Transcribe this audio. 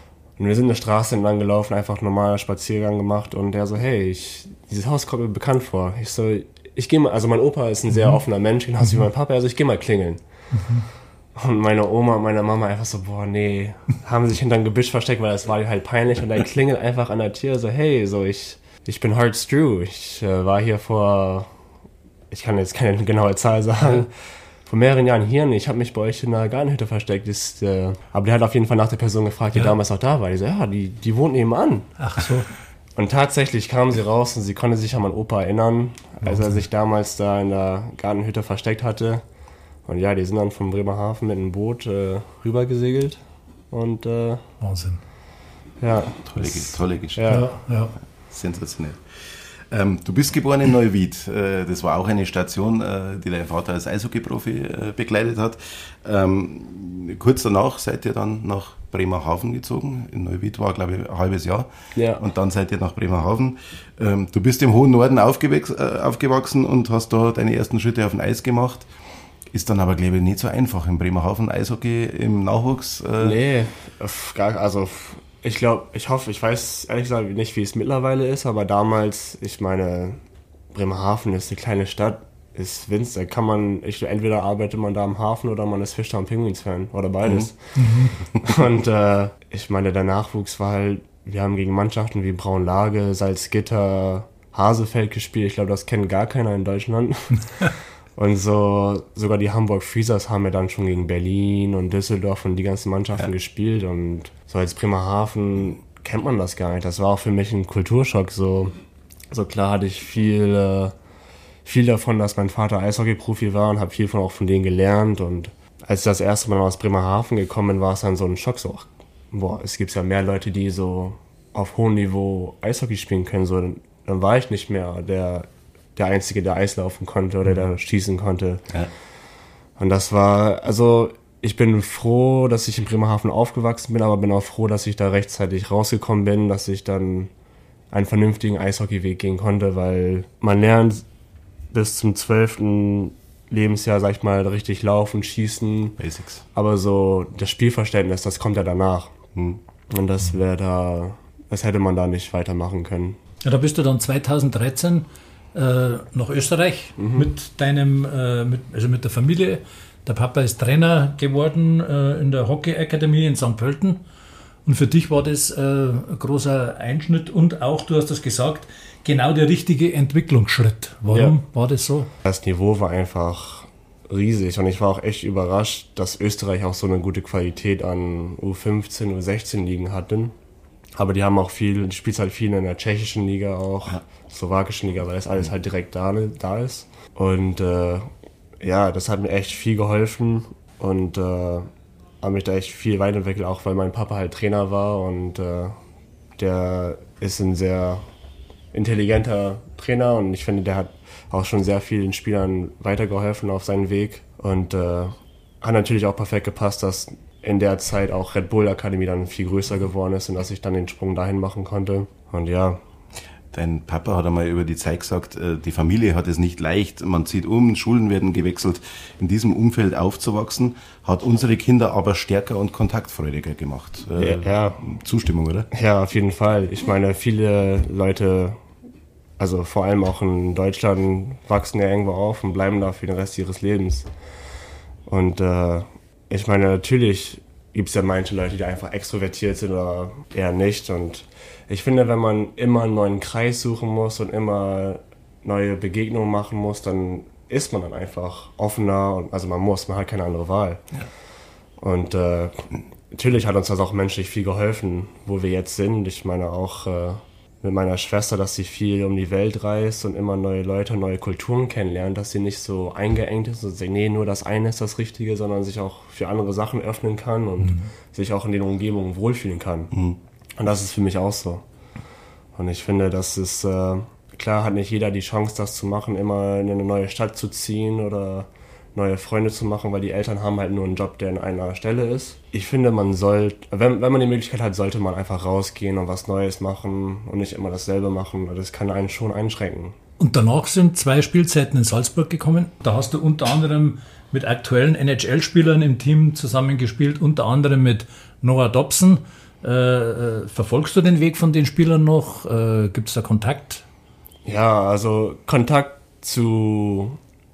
Und wir sind eine Straße entlang gelaufen, einfach normaler Spaziergang gemacht und der so, hey, ich, dieses Haus kommt mir bekannt vor. Ich so, ich gehe mal, also mein Opa ist ein sehr offener Mensch, genauso wie mein Papa, also ich gehe mal klingeln. Und meine Oma und meine Mama einfach so, boah, nee, haben sich hinterm Gebüsch versteckt, weil das war halt peinlich. Und dann klingelt einfach an der Tür so, hey, so ich, ich bin Hart Strew. Ich äh, war hier vor, ich kann jetzt keine genaue Zahl sagen, vor mehreren Jahren hier und ich habe mich bei euch in der Gartenhütte versteckt. Ist, äh, aber der hat auf jeden Fall nach der Person gefragt, die Ja. damals auch da war. Die so, ja, die, die wohnt nebenan. Ach so. Und tatsächlich kam sie raus und sie konnte sich an meinen Opa erinnern, als er sich damals da in der Gartenhütte versteckt hatte. Und ja, die sind dann vom Bremerhaven mit einem Boot äh, rübergesegelt. Und äh, Wahnsinn. ja, Tolle, tolle Geschichte. Ja. Ja, ja. Sensationell. Ähm, du bist geboren in Neuwied. Äh, das war auch eine Station, äh, die dein Vater als Eishockey-Profi äh, begleitet hat. Ähm, kurz danach seid ihr dann nach Bremerhaven gezogen. In Neuwied war, glaube ich, ein halbes Jahr. Ja. Und dann seid ihr nach Bremerhaven. Ähm, du bist im hohen Norden äh, aufgewachsen und hast da deine ersten Schritte auf dem Eis gemacht. Ist dann aber, glaube ich, nicht so einfach in Bremerhaven Eishockey im Nachwuchs. Äh, Nee, also ich glaube, ich hoffe, ich weiß ehrlich gesagt nicht, wie es mittlerweile ist, aber damals, ich meine, Bremerhaven ist eine kleine Stadt, ist winzig. Da kann man, ich, entweder arbeitet man da am Hafen oder man ist Fischtown Penguins-Fan oder beides. Und äh, ich meine, der Nachwuchs war halt, wir haben gegen Mannschaften wie Braunlage, Salzgitter, Hasefeld gespielt. Ich glaube, das kennt gar keiner in Deutschland. Und so, sogar die Hamburg Freezers haben ja dann schon gegen Berlin und Düsseldorf und die ganzen Mannschaften gespielt. Und so als Bremerhaven kennt man das gar nicht. Das war auch für mich ein Kulturschock. So, so klar hatte ich viel, äh, viel davon, dass mein Vater Eishockey-Profi war und habe viel von, auch von denen gelernt. Und als ich das erste Mal aus Bremerhaven gekommen bin, war es dann so ein Schock. So, boah, es gibt ja mehr Leute, die so auf hohem Niveau Eishockey spielen können. So, dann, dann war ich nicht mehr der, der Einzige, der Eis laufen konnte oder der schießen konnte. Ja. Und das war, also ich bin froh, dass ich in Bremerhaven aufgewachsen bin, aber bin auch froh, dass ich da rechtzeitig rausgekommen bin, dass ich dann einen vernünftigen Eishockeyweg gehen konnte, weil man lernt bis zum zwölften Lebensjahr, sag ich mal, richtig laufen, schießen, Basics. aber so das Spielverständnis, das kommt ja danach. Hm. Und das wäre da, das hätte man da nicht weitermachen können. Ja, da bist du dann 2013 äh, nach Österreich mit deinem, äh, mit, also mit der Familie. Der Papa ist Trainer geworden äh, in der Hockey Akademie in St. Pölten. Und für dich war das äh, ein großer Einschnitt und auch, du hast das gesagt, genau der richtige Entwicklungsschritt. Warum Ja. war das so? Das Niveau war einfach riesig und ich war auch echt überrascht, dass Österreich auch so eine gute Qualität an U15, U16 Ligen hatte. Aber die haben auch viel, die spielt halt viel in der tschechischen Liga auch, slowakischen Liga, weil das alles halt direkt da, da ist. Und äh, ja, das hat mir echt viel geholfen und äh, habe mich da echt viel weiterentwickelt, auch weil mein Papa halt Trainer war und äh, der ist ein sehr intelligenter Trainer und ich finde, der hat auch schon sehr vielen Spielern weitergeholfen auf seinen Weg und äh, hat natürlich auch perfekt gepasst, dass in der Zeit auch Red Bull Akademie dann viel größer geworden ist und dass ich dann den Sprung dahin machen konnte. Und ja, Dein Papa hat einmal über die Zeit gesagt, äh, die Familie hat es nicht leicht, man zieht um, Schulen werden gewechselt. In diesem Umfeld aufzuwachsen, hat unsere Kinder aber stärker und kontaktfreudiger gemacht. Äh, Ja, ja. Zustimmung, oder? Ja, auf jeden Fall. Ich meine, viele Leute, also vor allem auch in Deutschland, wachsen ja irgendwo auf und bleiben da für den Rest ihres Lebens. Und äh, ich meine, natürlich gibt es ja manche Leute, die einfach extrovertiert sind oder eher nicht. Und ich finde, wenn man immer einen neuen Kreis suchen muss und immer neue Begegnungen machen muss, dann ist man dann einfach offener. Und, also man muss, man hat keine andere Wahl. Und äh, natürlich hat uns das auch menschlich viel geholfen, wo wir jetzt sind. Ich meine auch äh, mit meiner Schwester, dass sie viel um die Welt reist und immer neue Leute, neue Kulturen kennenlernt, dass sie nicht so eingeengt ist und sagt, nee, nur das eine ist das Richtige, sondern sich auch für andere Sachen öffnen kann und sich auch in den Umgebungen wohlfühlen kann. Und das ist für mich auch so. Und ich finde, das ist, äh, klar hat nicht jeder die Chance, das zu machen, immer in eine neue Stadt zu ziehen oder neue Freunde zu machen, weil die Eltern haben halt nur einen Job, der in einer Stelle ist. Ich finde, man sollte, wenn, wenn man die Möglichkeit hat, sollte man einfach rausgehen und was Neues machen und nicht immer dasselbe machen. Das kann einen schon einschränken. Und danach sind zwei Spielzeiten in Salzburg gekommen. Da hast du unter anderem mit aktuellen NHL-Spielern im Team zusammengespielt, unter anderem mit Noah Dobson. Äh, äh, verfolgst du den Weg von den Spielern noch? Äh, Gibt es da Kontakt? Ja, also Kontakt zu